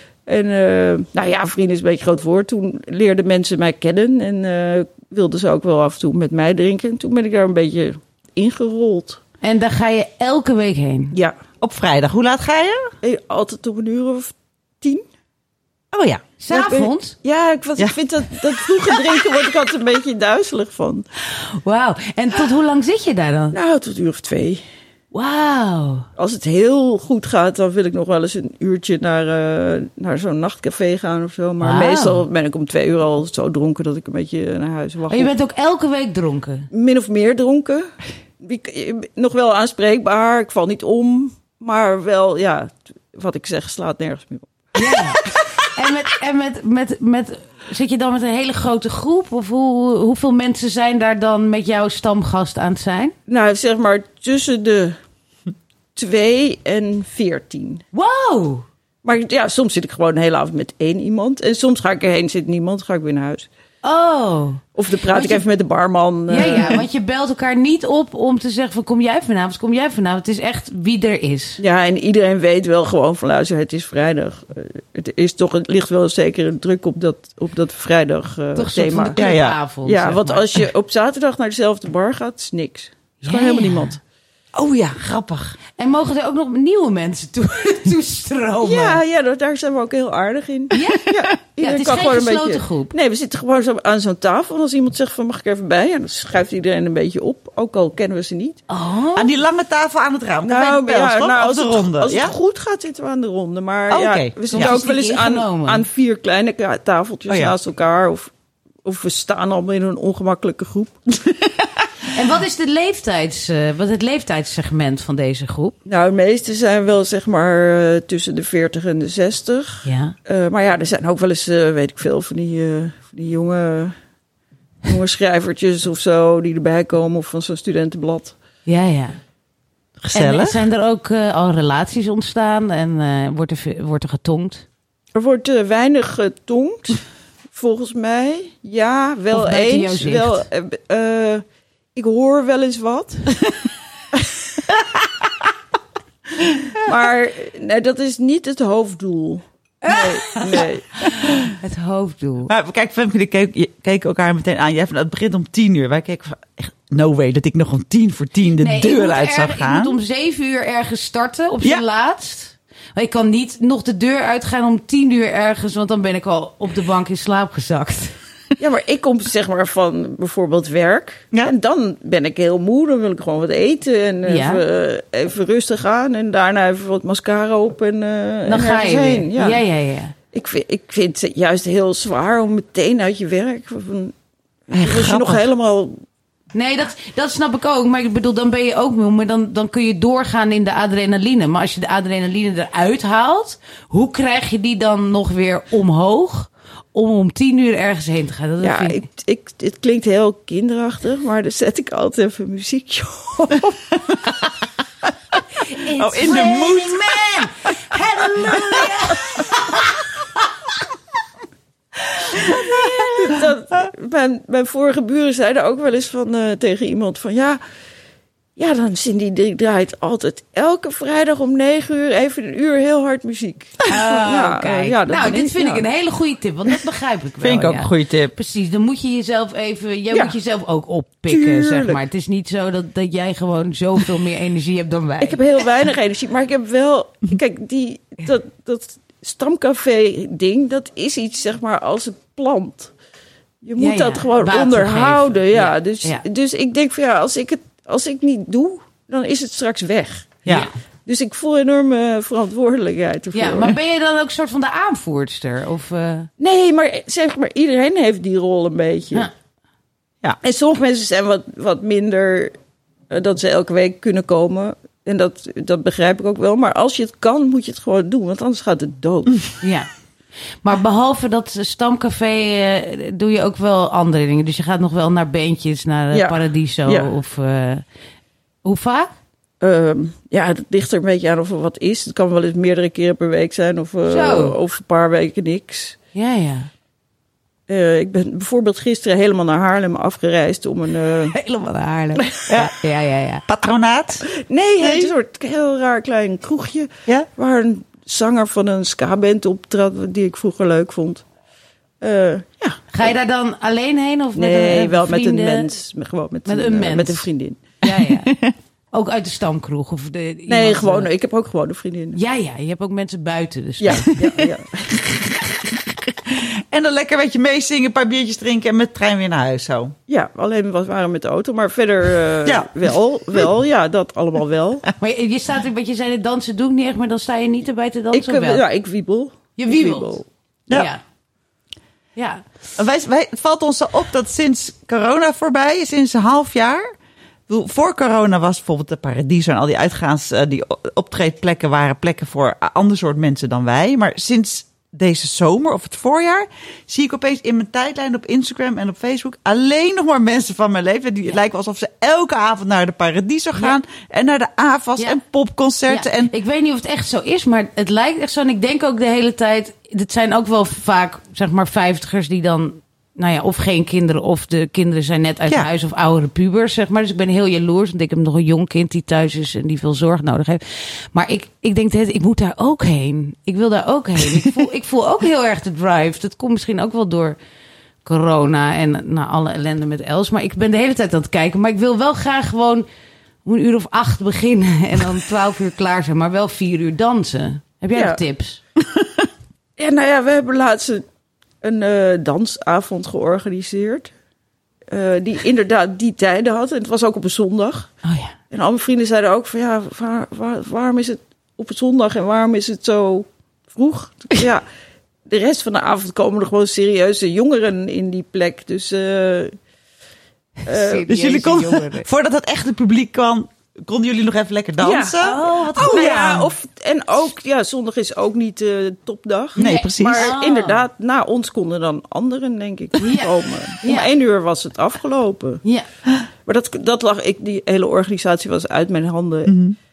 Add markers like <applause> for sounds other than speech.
En eh, nou ja, vrienden is een beetje een groot woord. Toen leerden mensen mij kennen en eh, wilden ze ook wel af en toe met mij drinken. En toen ben ik daar een beetje ingerold. En daar ga je elke week heen. Ja, Op vrijdag. Hoe laat ga je? eh, altijd op een uur of tien. Oh ja. S'avonds? Ja, ik, was, Ja. ik vind dat, dat vroege drinken word ik altijd een beetje duizelig van. Wauw. En tot hoe lang zit je daar dan? Nou, tot een uur of twee. Wauw. Als het heel goed gaat, dan wil ik nog wel eens een uurtje naar, eh, naar zo'n nachtcafé gaan of zo. Maar Wauw. meestal ben ik om twee uur al zo dronken dat ik een beetje naar huis wacht. Maar je bent ook elke week dronken. min of meer dronken. Ik- eh, Nog wel aanspreekbaar, ik val niet om. Maar wel, ja, wat ik zeg slaat nergens meer op. En, met, en met, met, met, zit je dan met een hele grote groep? Of hoe, hoeveel mensen zijn daar dan met jouw stamgast aan het zijn? Nou, zeg maar tussen de 2 en 14. Wow. Maar ja, soms zit ik gewoon de hele avond met één iemand. En soms ga ik erheen, zit niemand, ga ik weer naar huis. Oh. Of dan praat Want ik je- even met de barman. Ja, eh. ja, want je belt elkaar niet op om te zeggen van kom jij vanavond, kom jij vanavond. Het is echt wie er is. Ja, en iedereen weet wel gewoon van luister, het is vrijdag. Eh, Het, is toch, het ligt wel zeker een druk op dat, op dat vrijdag eh, Toch een soort van thema. de Ja, ja. clubavond. Ja, zeg want maar. als je op zaterdag naar dezelfde bar gaat, is niks. Is gewoon Ja, helemaal ja. niemand. Oh ja, grappig. En mogen er ook nog nieuwe mensen toe, <laughs> toestromen? Ja, ja, daar- daar zijn we ook heel aardig in. Ja, iedereen Ja, het is geen gesloten groep. Nee, we zitten gewoon zo aan zo'n tafel. En als iemand zegt van mag ik er even bij, ja, dan schuift iedereen een beetje op. Ook al kennen we ze niet. Oh. Aan die lange tafel aan het raam. Nou, bij de pijl, ja, toch? nou, Of als, de het, ronde. als het ja? goed gaat zitten we aan de ronde. Maar Oh, ja, oké. we Ja. zitten ook wel eens aan, Ingenomen. aan vier kleine ka- tafeltjes Oh, ja. naast elkaar. Of, of we staan allemaal in een ongemakkelijke groep. En wat is de leeftijds, eh, wat het leeftijdssegment van deze groep? Nou, de meeste zijn wel zeg maar eh, tussen de 40 en de 60. Ja. Eh, maar ja, er zijn ook wel eens, eh, weet ik veel, van die, eh, van die jonge, jonge schrijvertjes of zo die erbij komen. Of van zo'n studentenblad. Ja, ja. En Gezellig. zijn er ook eh, al relaties ontstaan en eh, wordt, er, ve- wordt er getongd? Er wordt eh, weinig getongd, volgens mij. Ja, Of wel buiten jouw eens. zicht. Wel, eh, eh, ik hoor wel eens <laughs> wat. maar nee, dat is niet het hoofddoel. Nee, nee. Het hoofddoel. Maar kijk, Femke, die keek- je- keken elkaar meteen aan. Jij van, het begint om tien uur. Wij keken van, echt, no way dat ik nog om tien voor tien de Nee, ik moet deur uit zou erg- gaan. Ik moet om zeven uur ergens starten, op Ja. zijn laatst. Maar ik kan niet nog de deur uitgaan om tien uur ergens, want dan ben ik al op de bank in slaap gezakt. Ja, maar ik kom zeg maar van bijvoorbeeld werk. Ja. En dan ben ik heel moe. Dan wil ik gewoon wat eten en even, Ja. eh, even rustig aan. En daarna even wat mascara op en eh, en Dan ga ergens je heen. weer. Ja. Ja, ja, ja. Ik, vind, ik vind het juist heel zwaar om meteen uit je werk... Van, Eh, als je nog grappig. helemaal... Nee, dat, dat snap ik ook. Maar ik bedoel, dan ben je ook moe. Maar dan, dan kun je doorgaan in de adrenaline. Maar als je de adrenaline eruit haalt, hoe krijg je die dan nog weer omhoog? Om om tien uur ergens heen te gaan. Dat Ja, vind ik, ik, het klinkt heel kinderachtig, maar dan zet ik altijd even muziekje op. Oh, in de moed. Man, <laughs> hallelujah. dat, <laughs> mijn, mijn vorige buren zeiden ook wel eens van, eh, tegen iemand van ja. Ja, dan Cindy die draait altijd elke vrijdag om negen uur even een uur heel hard muziek. ja, ja, eh, ja, dat Oh, nou, ben dit vind ja. ik een hele goede tip, want dat begrijp <laughs> ik wel. Vind ik ook Oh, ja. een goede tip. Precies, dan moet je jezelf even, jij Ja. moet jezelf ook oppikken, zeg Tuurlijk. maar. Het is niet zo dat, dat jij gewoon zoveel meer energie hebt dan wij. Ik heb heel weinig energie, maar ik heb wel... Kijk, die, dat, dat stamcafé-ding, dat is iets zeg maar als een plant. Je moet Ja, ja, dat gewoon water onderhouden. geven. Ja, Ja, dus, ja. dus ik denk van ja, als ik het als ik niet doe, dan is het straks weg. Ja. Dus ik voel enorme verantwoordelijkheid ervoor. Ja, maar ben je dan ook soort van de aanvoerster? Of, eh, Nee, maar zeg maar, iedereen heeft die rol een beetje. Ja. Ja. En sommige mensen zijn wat, wat minder eh, dat ze elke week kunnen komen. En dat, dat begrijp ik ook wel. Maar als je het kan, moet je het gewoon doen. Want anders gaat het dood. ja. Maar behalve dat stamcafé eh, doe je ook wel andere dingen. Dus je gaat nog wel naar bandjes, naar eh, Ja. Paradiso Ja. of... eh, hoe vaak? Ehm, ja, het ligt er een beetje aan of er wat is. Het kan wel eens meerdere keren per week zijn. Of, eh, Zo. of een paar weken niks. Ja, ja. Eh, ik ben bijvoorbeeld gisteren helemaal naar Haarlem afgereisd om een... eh, Helemaal naar Haarlem. Ja, ja, ja. ja. Patronaat. Nee, een soort heel raar klein kroegje. Ja? Waar een zanger van een ska-band optrad, die ik vroeger leuk vond. Eh, ja, Ga je daar dan alleen heen? Of met nee, een, eh, wel met vrienden? een mens. met- Gewoon met, Met een, een eh, mens. Met een vriendin. Ja, ja. Ook uit de stamkroeg? Of de, Nee, iemand, gewoon, eh, ik heb ook gewoon een vriendin. Ja, ja. Je hebt ook mensen buiten dus. de stam. Ja, ja, ja. <laughs> En dan lekker een beetje meezingen, een paar biertjes drinken en met de trein weer naar huis zo. ja alleen we waren met de auto. Maar verder eh, Ja. wel, wel, ja, dat <laughs> allemaal wel. <laughs> Maar je, je staat er, wat je zei, het dansen doe ik niet echt, maar dan sta je niet erbij te dansen Ik, of eh, wel? ja, ik wiebel. Je Ik wiebelt. Ja. Ja. Ja. En Wij, wij, het valt ons zo op dat sinds corona voorbij is, sinds een half jaar. Ik bedoel, Voor corona was bijvoorbeeld de Paradiso en al die uitgaans, eh, die o- optreedplekken waren plekken voor a- ander soort mensen dan wij. Maar sinds deze zomer of het voorjaar zie ik opeens in mijn tijdlijn op Instagram en op Facebook alleen nog maar mensen van mijn leven. Die het lijken alsof ze elke avond naar de Paradiso gaan en naar de AFAS Ja. en popconcerten. Ja, En Ik weet niet of het echt zo is, maar het lijkt echt zo. En ik denk ook de hele tijd. Dit zijn ook wel vaak, zeg maar, vijftigers die dan. Nou ja, of geen kinderen, of de kinderen zijn net uit Ja. huis, of oudere pubers, zeg maar. Dus ik ben heel jaloers, want ik heb nog een jong kind die thuis is en die veel zorg nodig heeft. Maar ik, ik denk, de hele tijd, ik moet daar ook heen. Ik wil daar ook heen. Ik voel, ik voel ook heel erg de drive. Dat komt misschien ook wel door corona en nou, alle ellende met Els. Maar ik ben de hele tijd aan het kijken. Maar ik wil wel graag gewoon om een uur of acht beginnen en dan twaalf uur klaar zijn, maar wel vier uur dansen. Heb jij Ja. nog tips? Ja, nou ja, we hebben laatst een, een, eh, dansavond georganiseerd. Eh, die inderdaad die tijden had. En het was ook op een zondag. Oh ja. En al mijn vrienden zeiden ook van ja, waar- waar- waarom is het op een zondag en waarom is het zo <laughs> vroeg? Ja, de rest van de avond komen er gewoon serieuze jongeren in die plek. Dus eh, <laughs> dus jullie konden, <laughs> <laughs> voordat het echte publiek kwam, konden jullie nog even lekker dansen. Ja. Oh, wat nou goed. ja, of, en ook, ja, zondag is ook niet de topdag. Nee, precies. Maar Ah. inderdaad, na ons konden dan anderen, denk ik, Ja. komen. <laughs> Om Ja. één uur was het afgelopen. Ja. Maar dat, dat lag ik, die hele organisatie was uit mijn handen. Mhm.